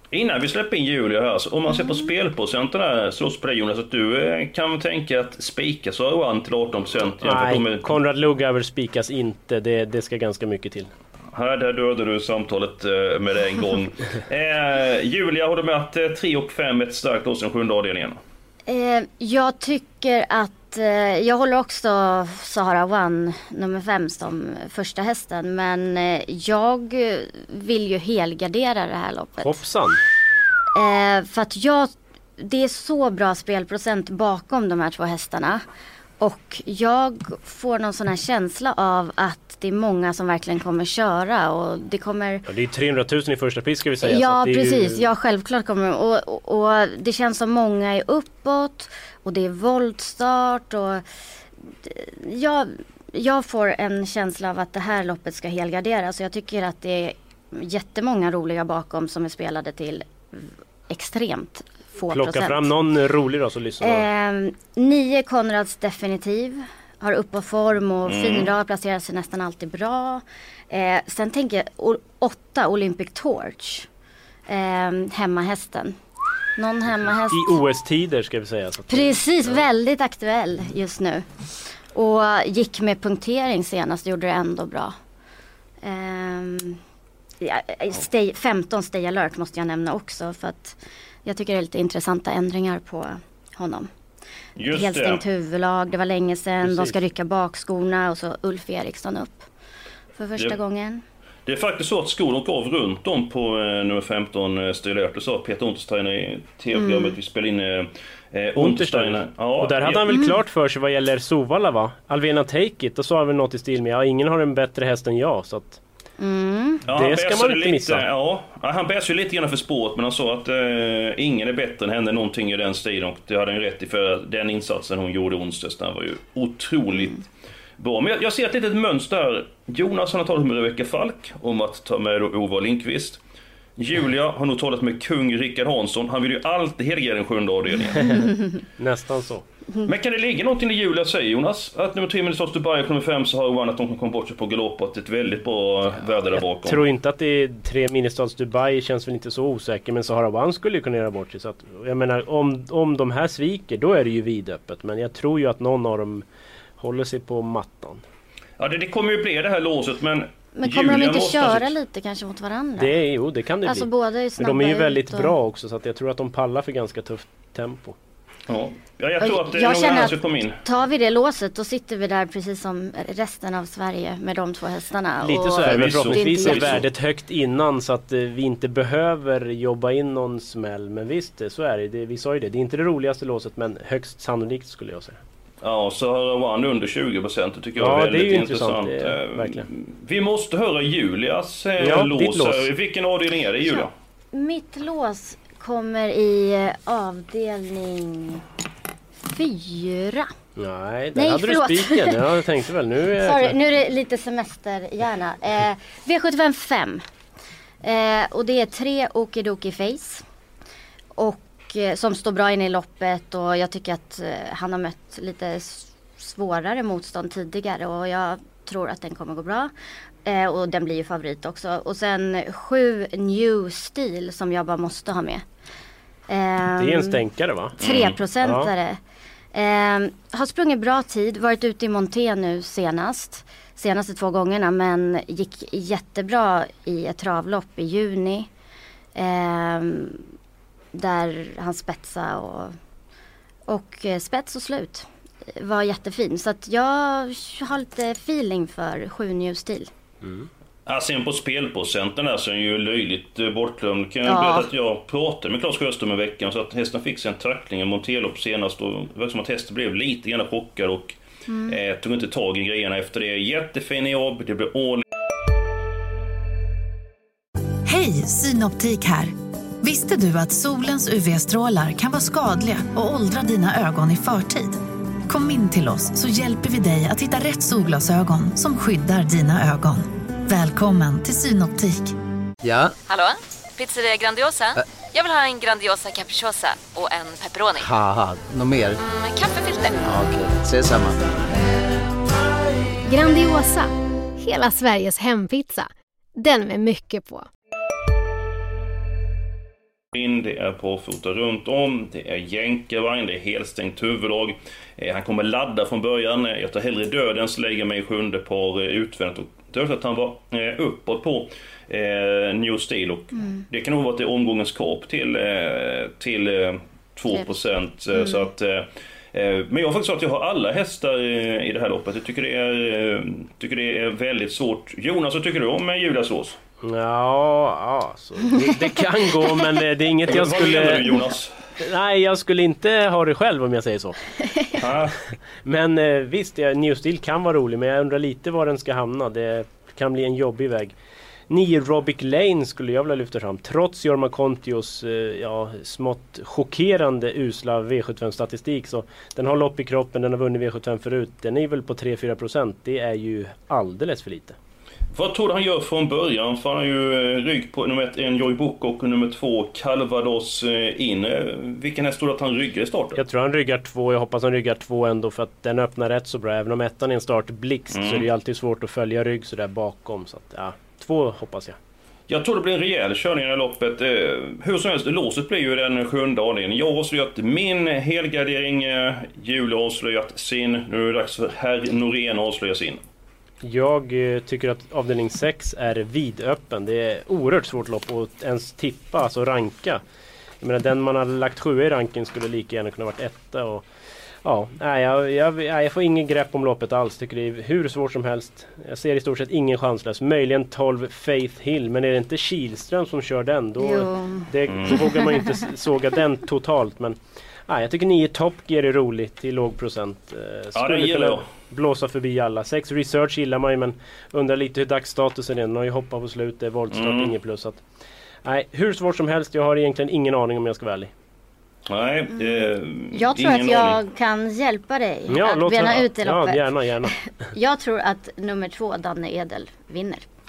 Innan vi släpper in Julia här, så om man ser på spelprocenterna slåss på dig Jonas, att du eh, kan tänka att spika One till 18% Nej, med... Konrad Lugauer spikas inte. Det, det ska ganska mycket till. Här där dödade du samtalet eh, med det en gång. eh, Julia, har du med att 3 och 5 är ett starkt lås i den sjunde avdelningen? Eh, jag tycker att eh, jag håller också Sahara One nummer 5 som första hästen. Men eh, jag vill ju helgardera det här loppet. Hoppsan! Eh, för att jag, det är så bra spelprocent bakom de här två hästarna. Och jag får någon sån här känsla av att det är många som verkligen kommer köra och det kommer Ja, det är 300 000 i första pris ska vi säga. Ja att precis, Ju... ja självklart kommer och, och, och det känns som många är uppåt och det är voltstart och jag, jag får en känsla av att det här loppet ska helgarderas. Jag tycker att det är jättemånga roliga bakom som är spelade till extremt få Plocka procent. fram någon rolig då så lyssnar Eh, nio Konrads definitiv. Har upp på form och Mm. fin rad, placerar sig nästan alltid bra. Eh, sen tänker jag åtta Olympic Torch. Eh, hemmahästen. Någon hemmahäst. I OS-tider ska vi säga. Så Precis, väldigt aktuell just nu. Och gick med punktering senast, gjorde det ändå bra. Ehm, ja, stay, 15 Stay alert måste jag nämna också för att jag tycker det är lite intressanta ändringar på honom. Just Helt det. stängt huvudlag, det var länge sedan, de Precis. ska rycka bakskorna och så Ulf Eriksson upp. För första Det- gången. Det är faktiskt så att skon åker av runt om på eh, nummer 15 eh. Det sa Peter Untersteiner i tv-programmet Mm. vi spelade in. Eh, eh, Untersteiner. Ja, och där hade han Mm. väl klart för sig vad gäller Sovalla va? Alvena Take It, då sa han väl något i stil med ja, ingen har en bättre häst än jag. Så att, Mm. Ja, Det han ska man inte lite, missa. Ja, Ja, han bäsade ju lite grann för spåret men han sa att eh, ingen är bättre än henne, någonting i den stilen. Och det hade han ju rätt i för den insatsen hon gjorde onsdags, den var ju otroligt bra. Men jag, jag ser ett litet mönster. Jonas har talat med Rebecka Falk om att ta med Ova Lindqvist. Julia har nog talat med kung Rickard Hansson. Han vill ju alltid helga den sjunde avdelningen. nästan så. Men kan det ligga någonting i Julia säger Jonas? Att nummer 3 Minnesota Dubai och nummer 5 så har One att de kan komma bort sig på galopp och att det är ett väldigt bra värde där bakom. Tror inte att det är tre Ministads Dubai känns väl inte så osäker men Sahara One skulle ju kunna göra bort sig. Så att, jag menar om, om de här sviker då är det ju vidöppet. Men jag tror ju att någon av dem håller sig på mattan. Ja, det, det kommer ju bli det här låset men... Men kommer de Julia inte måste köra alltså- lite kanske mot varandra? Det är, jo det kan det alltså bli. båda är Men de är ju väldigt och... bra också så att jag tror att de pallar för ganska tufft tempo. Ja, ja jag tror att det är Jag några känner andra att- som kommer in. Tar vi det låset då sitter vi där precis som resten av Sverige med de två hästarna. Lite och så är det, men förhoppningsvis det är inte värdet högt innan så att eh, vi inte behöver jobba in någon smäll. Men visst, eh, så är det. det. Vi sa ju det, det är inte det roligaste låset men högst sannolikt skulle jag säga. Ja, så har One under 20% det tycker jag Ja, är det är väldigt ju intressant, intressant. det är Eh, verkligen. Vi måste höra Julias eh, Ja, lås. lås. Vilken avdelning är det Julia? Mitt lås kommer i eh, avdelning fyra. Nej, där Nej, hade förlåt. du spiken. Ja, jag tänkte väl nu är Sorry, jag nu är det lite semesterhjärna. Eh, V75 5. Eh, och det är tre Okidoki Face. Och eh, som står bra in i loppet och jag tycker att eh, han har mött lite svårare motstånd tidigare och jag tror att den kommer gå bra. Eh, och den blir ju favorit också. Och sen sju New Steel som jag bara måste ha med. Det är en Ehm, stänkare va? Treprocentare. Eh, har sprungit bra tid, varit ute i Monté nu senast. Senaste två gångerna men gick jättebra i ett travlopp i juni. Där han spetsade och, och eh, spets och slut. Var jättefin så att jag har lite feeling för sju New Steel. Ja, sen på spelprocenten där så är den ju löjligt eh, bortglömd. Kan jag Ja. berätta att jag pratade med Claes Sjöström i veckan så att hästen fick sig en tackling i Montelopp senast och det var som att hästen blev lite grann chockad och eh, tog inte tag i grejerna efter det. Jättefin jobb, det blev all Hej, Synoptik här. Visste du att solens UV-strålar kan vara skadliga och åldra dina ögon i förtid? Kom in till oss så hjälper vi dig att hitta rätt solglasögon som skyddar dina ögon. Välkommen till Synoptik. Ja, Hallå? Pizzeria Grandiosa? Jag vill ha en Grandiosa capriciosa och en pepperoni. något mer? Med kaffefilter. Ja, Okej, ses samma. Grandiosa, hela Sveriges hempizza. Den med mycket på. In, det är barfota runt om, det är jänkarvagn, det är helstängt huvudlag. Eh, han kommer ladda från början. Eh, Jag tar hellre döden så lägger mig i sjunde par eh, utvändigt. Och det var att han var uppåt på New Steel och det kan nog vara att det är omgångens kap till, till eh, 2% eh, så att men jag har faktiskt sagt att jag har alla hästar i det här loppet. Jag tycker det är, tycker det är väldigt svårt. Jonas, vad tycker du om Julias lås? Ja, ja så det, det kan gå men det, det är inget jag Vad menar du skulle... Jonas? Nej, jag skulle inte ha det själv om jag säger så. Men eh, visst, New Steel kan vara rolig men jag undrar lite var den ska hamna. Det kan bli en jobbig väg. 9 Robic Lane skulle jag vilja lyfta fram. Trots Jorma Kontios eh, ja, smått chockerande usla V75 statistik så den har lopp i kroppen, den har vunnit V75 förut. Den är väl på 3-4 procent. Det är ju alldeles för lite. Vad tror du han gör från början? För han har ju eh, rygg på nummer ett, en Joy Book och nummer två Calvados eh, in. Eh, Vilken häst tror du att han ryggar i starten? Jag tror han ryggar två, jag hoppas han ryggar två ändå för att den öppnar rätt så bra. Även om ettan är en startblixt så är det ju alltid svårt att följa rygg sådär bakom. Så att, ja, två hoppas jag. Jag tror det blir en rejäl körning i det här loppet. Eh, hur som helst, låset blir ju den sjunde avdelningen. Jag har avslöjat min helgardering. Eh, Julia har avslöjat sin. Nu är det dags för herr Norén att avslöja sin. Jag eh, tycker att avdelning 6 är vidöppen. Det är oerhört svårt lopp att ens tippa, alltså ranka. Jag menar den man har lagt sjua i ranken skulle lika gärna kunna varit etta. Och, ja, nej, jag, jag, jag får ingen grepp om loppet alls. Tycker det är hur svårt som helst. Jag ser i stort sett ingen chanslös. Möjligen 12 Faith Hill, men är det inte Kihlström som kör den då, det, då vågar man ju inte såga den totalt. Men nej, jag tycker 9 Top Gear är roligt i låg procent. Eh, Ja, det skulle gillar kunna jag. Blåsa förbi alla. 6 Research gillar man ju men undrar lite hur dagsstatusen är. Den har ju hoppat på slutet, voltstart, Mm. inget plus. Att, nej, hur svårt som helst. Jag har egentligen ingen aning om jag ska vara ärlig. Nej, Mm. Jag tror att jag aning. kan hjälpa dig Ja, att bena ut det Ja, loppet. gärna, gärna. Jag tror att nummer två, Danne Edel, vinner.